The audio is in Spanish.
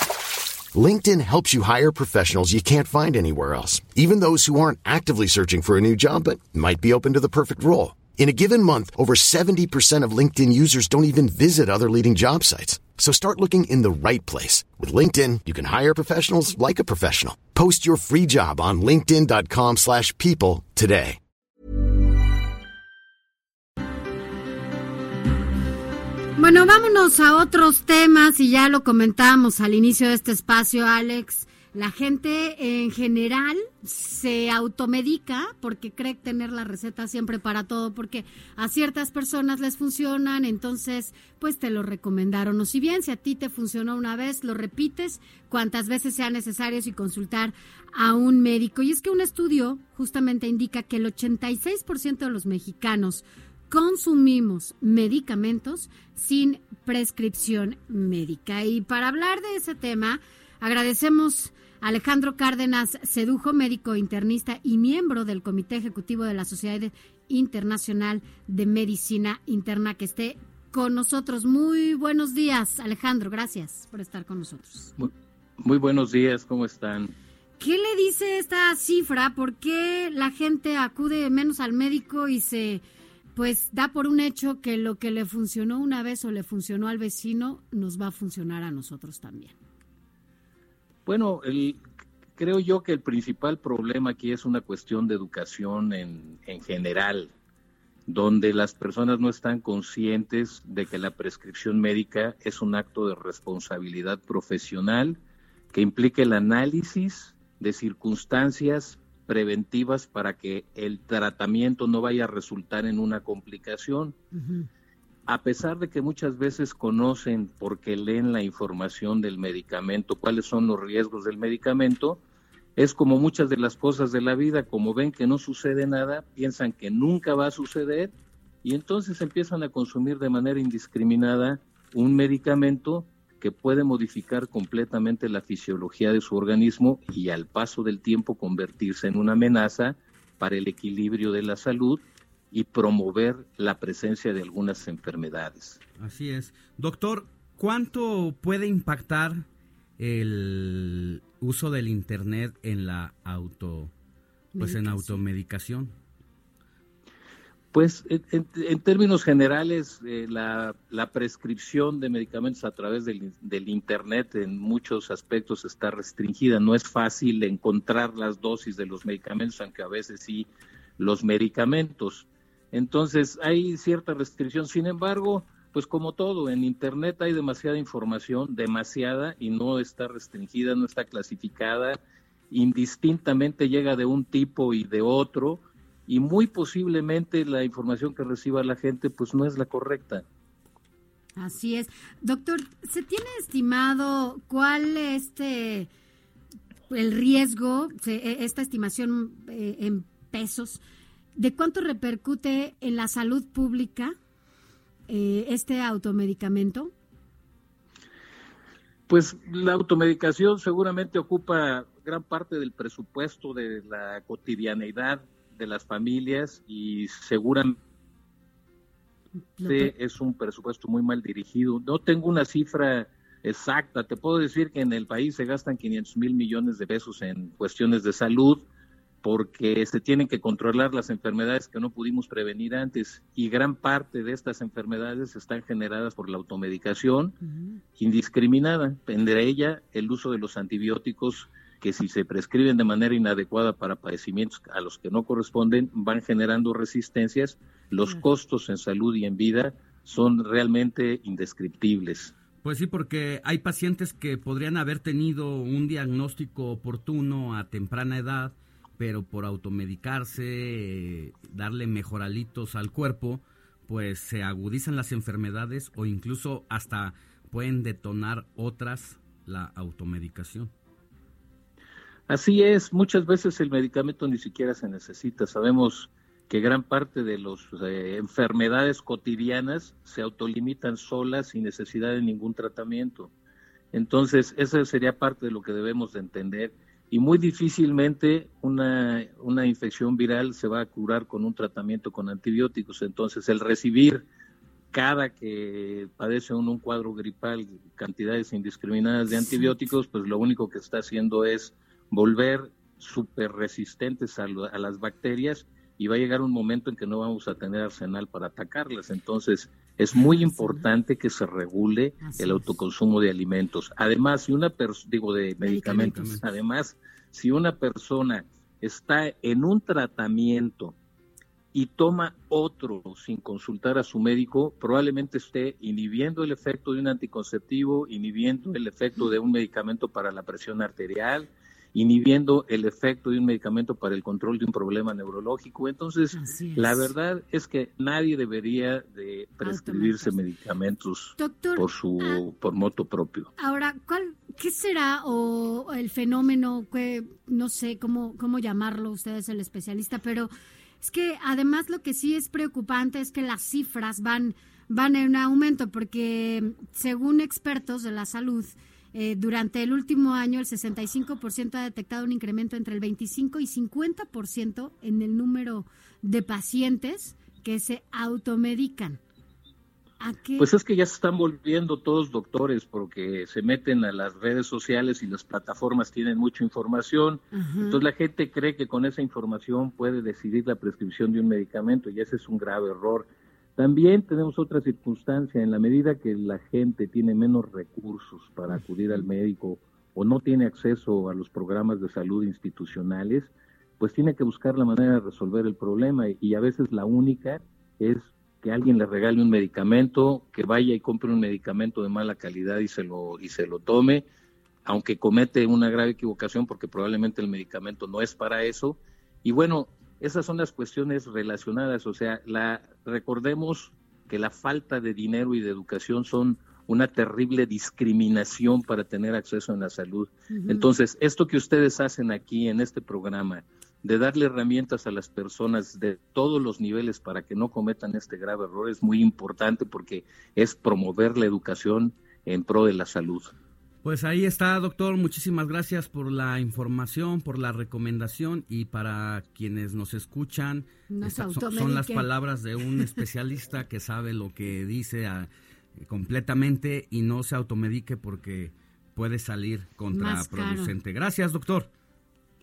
LinkedIn helps you hire professionals you can't find anywhere else, even those who aren't actively searching for a new job but might be open to the perfect role. In a given month, over 70% of LinkedIn users don't even visit other leading job sites. So start looking in the right place. With LinkedIn, you can hire professionals like a professional. Post your free job on linkedin.com slash people today. Bueno, vámonos a otros temas y ya lo comentamos al inicio de este espacio, Alex. La gente en general se automedica porque cree tener la receta siempre para todo, porque a ciertas personas les funcionan, entonces pues te lo recomendaron. O si bien si a ti te funcionó una vez, lo repites cuantas veces sea necesario y consultar a un médico. Y es que un estudio justamente indica que el 86% de los mexicanos consumimos medicamentos sin prescripción médica. Y para hablar de ese tema, agradecemos Alejandro Cárdenas Sedujo, médico internista y miembro del Comité Ejecutivo de la Sociedad Internacional de Medicina Interna, que esté con nosotros. Muy buenos días, Alejandro. Gracias por estar con nosotros. Muy, buenos días, ¿cómo están? ¿Qué le dice esta cifra? ¿Por qué la gente acude menos al médico y se pues da por un hecho que lo que le funcionó una vez o le funcionó al vecino nos va a funcionar a nosotros también? Bueno, el, creo yo que el principal problema aquí es una cuestión de educación en, en general, donde las personas no están conscientes de que la prescripción médica es un acto de responsabilidad profesional que implica el análisis de circunstancias preventivas para que el tratamiento no vaya a resultar en una complicación. A pesar de que muchas veces conocen porque leen la información del medicamento, cuáles son los riesgos del medicamento, es como muchas de las cosas de la vida, como ven que no sucede nada, piensan que nunca va a suceder y entonces empiezan a consumir de manera indiscriminada un medicamento que puede modificar completamente la fisiología de su organismo y al paso del tiempo convertirse en una amenaza para el equilibrio de la salud y promover la presencia de algunas enfermedades. Así es. Doctor, ¿cuánto puede impactar el uso del internet en la auto pues en automedicación? Pues en, términos generales, eh, la, prescripción de medicamentos a través del, del, Internet en muchos aspectos está restringida. No es fácil encontrar las dosis de los medicamentos, aunque a veces sí los medicamentos. Entonces hay cierta restricción. Sin embargo, pues como todo, en Internet hay demasiada información, demasiada, y no está restringida, no está clasificada, indistintamente llega de un tipo y de otro, y muy posiblemente la información que reciba la gente pues no es la correcta. Así es. Doctor, ¿se tiene estimado cuál este el riesgo, e, esta estimación eh, en pesos, ¿De cuánto repercute en la salud pública eh, este automedicamento? Pues la automedicación seguramente ocupa gran parte del presupuesto de la cotidianeidad de las familias y seguramente es un presupuesto muy mal dirigido. No tengo una cifra exacta, te puedo decir que en el país se gastan 500 mil millones de pesos en cuestiones de salud, porque se tienen que controlar las enfermedades que no pudimos prevenir antes y gran parte de estas enfermedades están generadas por la automedicación indiscriminada, entre ella el uso de los antibióticos que si se prescriben de manera inadecuada para padecimientos a los que no corresponden van generando resistencias, los costos en salud y en vida son realmente indescriptibles. Pues sí, porque hay pacientes que podrían haber tenido un diagnóstico oportuno a temprana edad, pero por automedicarse, darle mejoralitos al cuerpo, pues se agudizan las enfermedades o incluso hasta pueden detonar otras la automedicación. Así es, muchas veces el medicamento ni siquiera se necesita. Sabemos que gran parte de las eh, enfermedades cotidianas se autolimitan solas sin necesidad de ningún tratamiento. Entonces, esa sería parte de lo que debemos de entender y muy difícilmente una, una infección viral se va a curar con un tratamiento con antibióticos. Entonces, el recibir cada que padece uno un cuadro gripal cantidades indiscriminadas de antibióticos, pues lo único que está haciendo es volver súper resistentes a, a, las bacterias y va a llegar un momento en que no vamos a tener arsenal para atacarlas. Entonces, es muy importante que se regule el autoconsumo de alimentos. Además, si una digo, de medicamentos. Además, si una persona está en un tratamiento y toma otro sin consultar a su médico, probablemente esté inhibiendo el efecto de un anticonceptivo, inhibiendo el efecto de un medicamento para la presión arterial, inhibiendo el efecto de un medicamento para el control de un problema neurológico. Entonces, la verdad es que nadie debería de prescribirse medicamentos por su ah, por moto propio. Ahora, ¿cuál qué será o el fenómeno que no sé cómo cómo llamarlo, usted es el especialista, pero es que además lo que sí es preocupante es que las cifras van van en aumento porque según expertos de la salud eh, durante el último año, el 65% ha detectado un incremento entre el 25 y 50% en el número de pacientes que se automedican. Pues es que ya se están volviendo todos doctores porque se meten a las redes sociales y las plataformas tienen mucha información. Entonces la gente cree que con esa información puede decidir la prescripción de un medicamento y ese es un grave error. También tenemos otra circunstancia, en la medida que la gente tiene menos recursos para acudir al médico o no tiene acceso a los programas de salud institucionales, pues tiene que buscar la manera de resolver el problema y a veces la única es que alguien le regale un medicamento, que vaya y compre un medicamento de mala calidad y se lo y se lo tome, aunque comete una grave equivocación porque probablemente el medicamento no es para eso. Y bueno, esas son las cuestiones relacionadas, o sea, la recordemos que la falta de dinero y de educación son una terrible discriminación para tener acceso a la salud. Entonces, esto que ustedes hacen aquí en este programa, de darle herramientas a las personas de todos los niveles para que no cometan este grave error, es muy importante porque es promover la educación en pro de la salud. Pues ahí está, doctor. Muchísimas gracias por la información, por la recomendación y para quienes nos escuchan, son, las palabras de un especialista que sabe lo que dice ah, completamente y no se automedique porque puede salir contraproducente. Gracias, doctor.